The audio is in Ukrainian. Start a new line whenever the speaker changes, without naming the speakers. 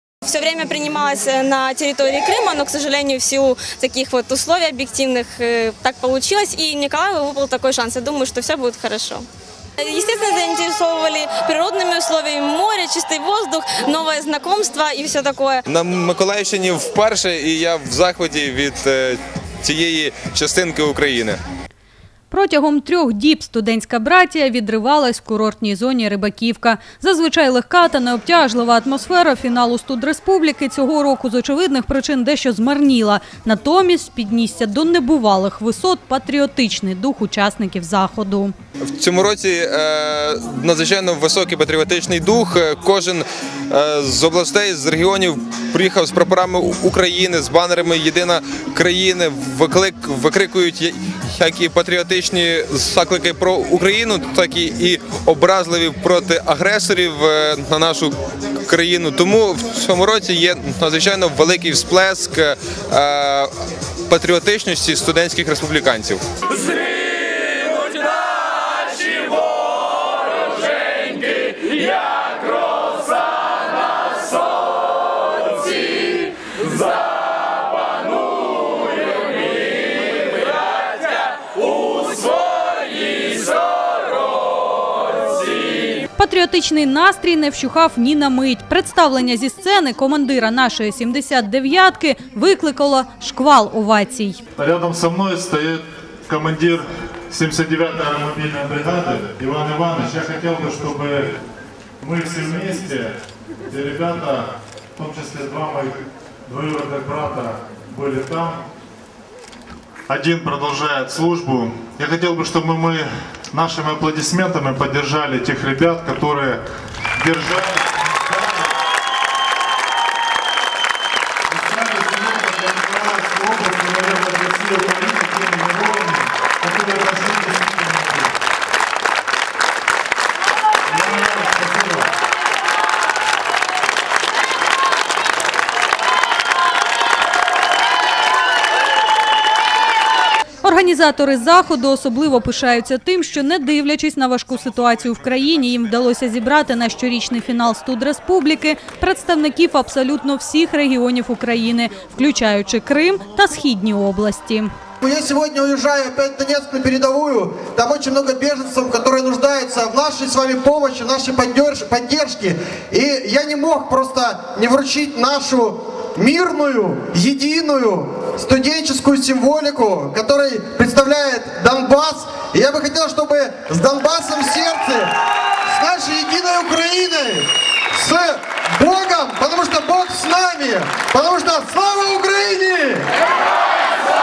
Все время принималось э, на территории Крыма, но, к сожалению, в силу таких вот условий объективных э, так получилось. И Николаю выпал такой шанс. Я думаю, что все будет хорошо. Естественно, заинтересовывали природными условиями, море, чистый воздух, новое знакомство и все такое.
На Миколаївщині вперше, і я в захваті від е, цієї частинки України.
Протягом трьох діб студентська братія відривалась в курортній зоні Рибаківка. Зазвичай легка та необтяжлива атмосфера фіналу студреспубліки цього року з очевидних причин дещо змарніла. Натомість піднісся до небувалих висот патріотичний дух учасників заходу.
В цьому році е, надзвичайно високий патріотичний дух. Кожен е, з областей, з регіонів приїхав з прапорами України, з банерами Єдина країни, виклик, викрикують як і патріотичні заклики про Україну, так і, і образливі проти агресорів е, на нашу країну. Тому в цьому році є надзвичайно великий всплеск е, патріотичності студентських республіканців.
Патріотичний настрій не вщухав ні на мить. Представлення зі сцени командира нашої 79-ки викликало шквал овацій.
Рядом зі мною стоїть командир 79-ї аеромобільної бригади Іван Іванович. Я хотів би, щоб ми всі місті, ці ребята, в тому числі два моїх двоюродних брата, були там. Один продовжує службу. Я хотів би, щоб ми нашими аплодисментами поддержали тех ребят, которые держали...
Організатори заходу особливо пишаються тим, що не дивлячись на важку ситуацію в країні, їм вдалося зібрати на щорічний фінал студреспубліки представників абсолютно всіх регіонів України, включаючи Крим та східні області.
Я сегодня уезжаю опять в Донецк на передовую. Там очень много беженцев, которые нуждаются в нашей с вами помощи, в нашей поддерж- поддержке. Я не мог просто не вручить нашу мирную, единую студенческую символику, которая представляет Донбасс. И я бы хотел, чтобы с Донбассом в сердце, с нашей единой Украиной, с Богом, потому что Бог с нами, потому что слава Украине!